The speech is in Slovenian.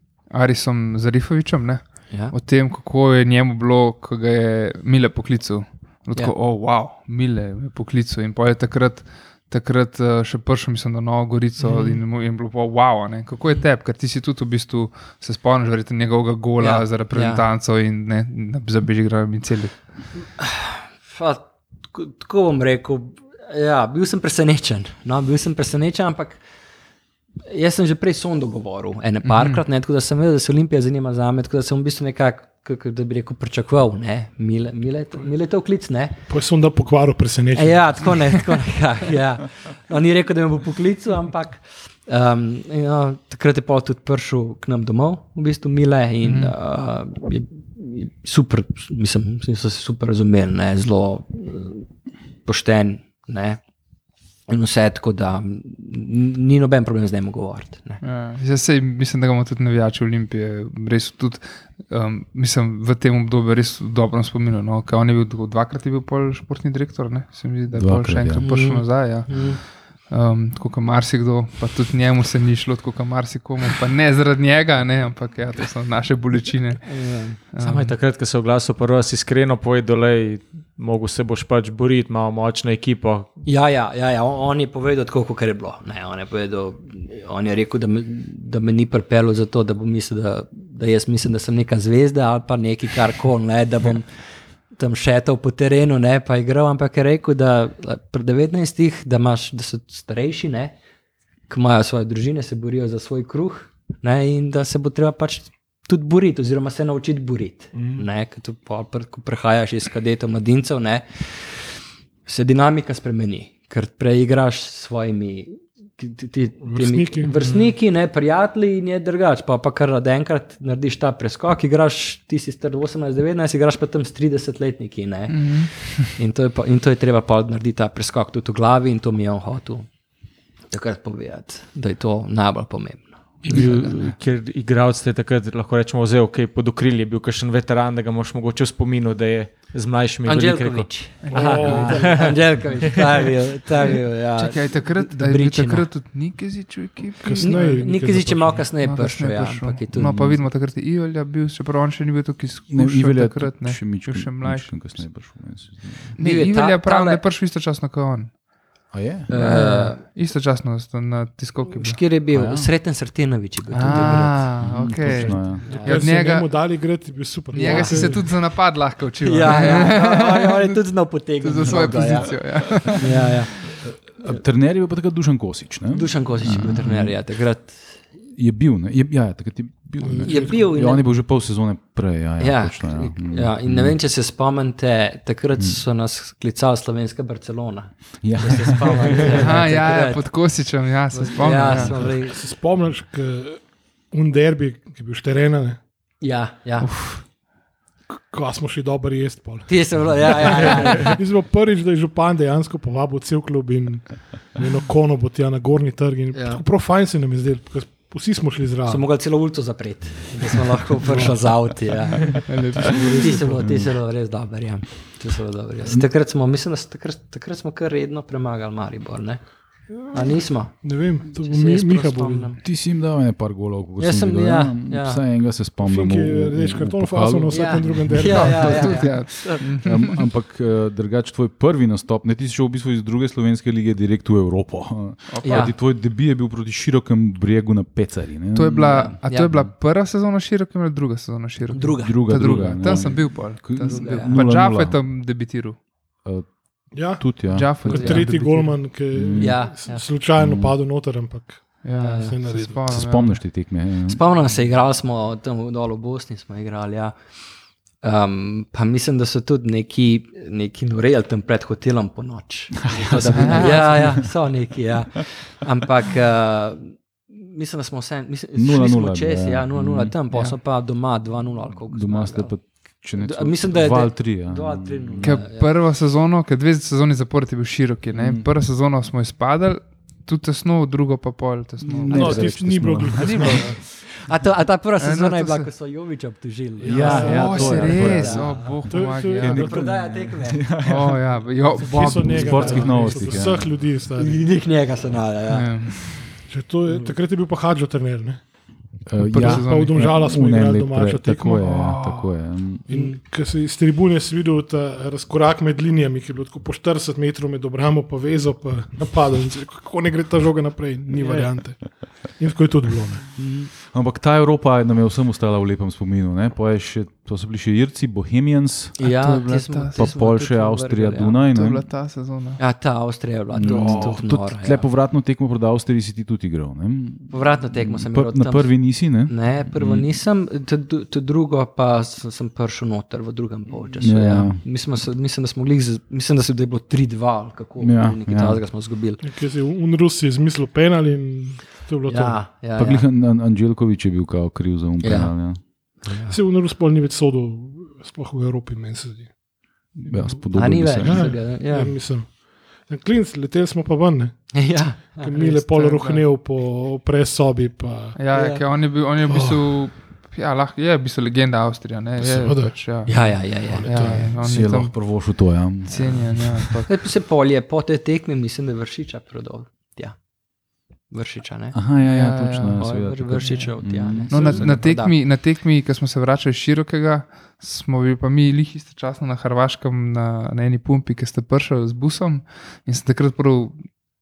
Arisom Zarifovičem ne, Ja. o tem, kako je njemu bilo, ko ga je Mile poklical. Bilo Tako, Ja. ja. oh, wow, Mile me je poklical. In pa je takrat, takrat eh, še prišel, mislim, na Novo Gorico mm. in mu je bilo pa wow, a ne, kako je tep, ker ti si tudi v bistvu se spomniš verjetno njegovega gola Ja, ja. za reprezentanco ja. in ne, na- za Bežigrad in celi. Pa, tako, tako bom rekel, ja, bil sem presenečen. No, bil sem presenečen, ampak jaz sem že prej sondo govoril, ene Mhm. parkrat, ne, tako da sem vedel, da se Olimpija zanima za me, tako da sem v bistvu nekako, kako da bi rekel, pričakoval, ne, Mile, Mile, Mile to klic, ne. Pa sem da pokvaril presenečenje. Ja, tako ne, tako nekako. Ja. No, ni rekel, da me bo poklical, ampak um, ja, takrat je pa tudi prišel k nam domov, v bistvu mile in mm. uh, je, je super, mislim, mislim, so se super razumeli, ne, zelo eh, pošten. Ne. In vse tako, da m, ni noben problem z njim govoriti. ne. Ja, jaz sej, mislim, da ga imamo tudi navijači Olimpije, res tudi um, mislim, v tem obdobju res v dobrem spominu. No? ker On je bil tako- dvakrat je bil pol športni direktor, ne? se mi zdi, da je pol Dvakrat, Mhm. še enkrat ja. prišel nazaj. Ja. Um, tako kot marsikdo, pa tudi njemu se ni šlo, tako kot marsikomu, pa ne zaradi njega, ne, ampak ja, to so naše bolečine. Ja. Samo je takrat, ko se oglasil, prvo si iskreno povedal, da lahko se boš pač boriti, imamo močno ekipo. Ja, ja, ja, ja. On, on je povedal tako, kot je bilo. Ne, on, je povedal, on je rekel, da me, da me ni pripeljal zato, da, bom mislil, da, da jaz mislim, da sem neka zvezda ali pa nekaj kar koli, ne, da bom tam šetal po terenu, ne pa igral. Ampak je rekel, da pri 19-ih, da, imaš- da so starejši, ne, ki imajo svoje družine, se borijo za svoj kruh ne, in da se bo treba pač. Tudi boriti, oziroma se naučiti boriti. Mm. Ne, ker tu pol pr- ko prehajaš iz kadetov mladincev, ne, se dinamika spremeni, ker prej igraš s svojimi ki- ti- ti- temi Vrstniki. vrstniki ne, prijatelji in je drugače. Pa, pa kar naenkrat narediš ta preskok, igraš ti si star 18-19, igraš pa tam s 30-letniki. ne. In, to je pa- in to je treba pa narediti ta preskok tudi v glavi in to mi je on hotel takrat povedati, da je to najbolj pomembno. Ker igralec te je takrat, lahko rečemo, vzel okay, pod okrilje, je bil kakšen veteran, da ga moš mogoče v spominu, da je z mlajšimi veliko rekel. Anželkovič. Anželkovič, ta je bil. ta je bil, Ja. Čakaj, a je takrat, da je bil Dobričina. takrat tudi Nikezič v ekipi. Kasneje. Nekaj ziče malo kasneje No, prišel, kasneje ja, prišel. ampak je tudi. no, pa vidimo, takrat je Ivelj bil, čeprav on še ni bil tako Ne, izkušen. Ivelja takrat, ne, Še mičken, bil še mlajši. mičken kasneje prišel, meni se zdi. Ne, Bil je ta- Ivelja pravi, da tale- je prišel istočasno kot on. Eh, A je? Uh, Istočasno sta na tiskovki. bila. Škir je bil, A ja. sreten Srtenovič je bil Mm, tudi. takrat. A, ok. Točno, ja. Ah, Ja, Ker od so njega- njemu dali igrati, je bil super. Njega Ja. si se tudi za napad lahko učil. Ja, ne? ja, on je- on je tudi znal potegniti. Tudi za svojo mnogo, ja. pozicijo. Ja. Ja, ja. Trener je bil pa takrat Dušan Kosič. Ne? Dušan Kosič je bil trener, ja, takrat Je bil, ne? Je, ja, ja, takrat je bil. Ne? je bil. in Ja, on je bil že pol sezone prej. Ja, ja, Ja, točno, ja. Mm. ja, in ne vem, če se spomnite, takrat so nas klicali slovenska Barcelona. Ja. Če se spomnite, Aha, ja, ja, takrat. pod Kosičem, ja, se spomnim. ja, Ja, smo bili- Se spomniš, k- un derbi, ki je bil šterena, ja, ja. ko smo šli dobro jesti pol. Ti si bil, ja, ja, ja. Mi smo prvič, da je župan dejansko povabil cel klub in eno kono bo tja na gornji trg. Ja. Ja. Prav fajn se nam je zdel, vsi smo šli So zraven. mogli celo ulico zapreti, da smo lahko prišli z avti. Ja. Ti si bil, ti si bil res dober. Ja. Ti si bil dober ja. Se Takrat smo, mislim, da se takrat, takrat smo kar redno premagali Maribor. Ne? A nismo? Ne vem, to bo Če se mi, jaz prav Miha bo videl. spomnim. Ti si jim dal ene par golov, kako Jaz sem sem, videl, ja, ja. Vsaj enega se spomnim. Fink v- je v- reč v karton pokalu. faso na vsakem drugem derbi. Ja, ja, ja, Tudi, ja. ja. Am, ampak eh, drugač tvoj prvi nastop, ne ti si šel v bistvu iz druge slovenske lige direkt v Evropo. Ja. Ja. Tvoj debi je bil proti širokem bregu na Pecari. Ne? To je bila, a Ja. to je bila prva sezona široka ali druga sezona široka? Druga. druga, Ta druga. druga Tam ja. sem bil pol. Tam sem bil. Ja. Pa Nula, Džaf je nula. tam debitiral. Ja, Eh, Tudi, ja. Mm. Džaf je kot tam tretji debitiral. golman, ki je Ja, ja. slučajno padel noter, ampak Ja, se je se naredil. spomnim. Se ja. spomniš te tekme? ja, ja. Spomnim se, igrali smo tam dol v Bosni, smo igrali. Ja. Um, pa mislim, da so tudi neki, neki noreli tam pred hotelom po noč. Zato, da bi- ja, ja, so neki. Ja. Ampak uh, mislim, da smo vse, mislim, 0:0 šli je smo bilo, čez, ja. ja, 0-0 Mhm. tam, pa Ja. so pa doma 2-0. ali koliko Doma ste zmagali. pa, če ne D- celo- mislim, da je- Val 3. Ja. 2-3-0. Ker prvo sezono, ker dve sezoni zapored je bil široki, ne? prvo sezono smo izpadali, tudi tesno, drugo pa pol tesno. No, Ajde, tisti zdaj ni smo- bilo glih. A, to, a ta prva sezona ja. to je bila, se- ko so Jovič obtožili. Ja, ja, o, to si je, to je, res, ja. o, bog, To je- to je- pomagaj. to Ja. je- Da prodaja tekme. O, ja, jo, Kje Bob. so njega? sportskih Ja, novostih, od ja. Vseh ljudi stari. Njih njega se nada. Ja. Ja. Že to je- Takrat je bil pa Hadžo trener. ne? Eh, Prvi Mm. ja. sezon. Pa v Domžalah smo v ne igrali lep domačo pre- Tako tekmo. je, ja, tako je. Mm. In ko si iz tribune si videl ta razkorak med linijami, ki je bil tako po 40 metrov med obramo, pa vezo, pa napadom, in si rekel, kako ne gre ta žoga naprej, Ja. ni variante. In tako je tudi bilo. Ne. Ampak ta Evropa nam je vsem ostala v lepem spominu. ne. Pol je Še, to so bili še Irci, Bohemians, A to je Ja, bila ti smo- ta- ti pa smo pol tudi še to Avstrija, vrgli, ja. Dunaj. To je ne. bila ta sezona. Ja, ta Avstrija je bila tudi, No, no, tudi, tudi nora, tle ja. povratno tekmo proti Avstriji si ti tudi igral. ne? Povratno tekmo sem Pr imel na prvi Mm. nisi, ne? Ne, prvo nisem, to, to drugo pa sem, sem prišel noter v drugem polčasu. Ja. Ja. Ja. Mislim, da so- mislim, da smo glih, z- mislim, da se da je bilo 3-2 ali kako, Ja, ja, nekaj ja. ja. takega smo izgubili. Ker si Unrus je izmislil penal in to je bilo Ja, ja, Pa glih ja. An- An- Anželkovič je bil kao kriv za Ja. umprenal. Ja. to. Se Unrus pol ni več sodel, sploh v Evropi, meni se zdi. Ja, A ni spodobno več. se. Ja, tega, ja. ja. mislim. En Klinc, leteli smo pa ven, ne. ja. Ker mi je res, to lepo je rohnev po presobi. Pa... Ja, Ja. ja. ker on je bil, on je v bistvu, ja, lahko je v bistvu legenda Avstrija, ne? Je, Seveda. pač, ja. Ja, ja, ja, ja. Ja, on Si je je lahko tam prvo šel to, ja. cenjen, ja. ampak- E, Se polje po tej tekmi, mislim, da je vršiča prodal. Ja. vršiča. Ne? Aha, ja, ja, Ja, ja, točno. Ja, Oj, seveda, Vr- tako. vršičev, tja, ne. No, na, na, Seveda, da. tekmi, na tekmi, ki smo se vračali iz širokega, smo bili pa mi lih istočasno na Hrvaškem na, na eni pumpi, ki ste prišli z busom. In sem takrat prav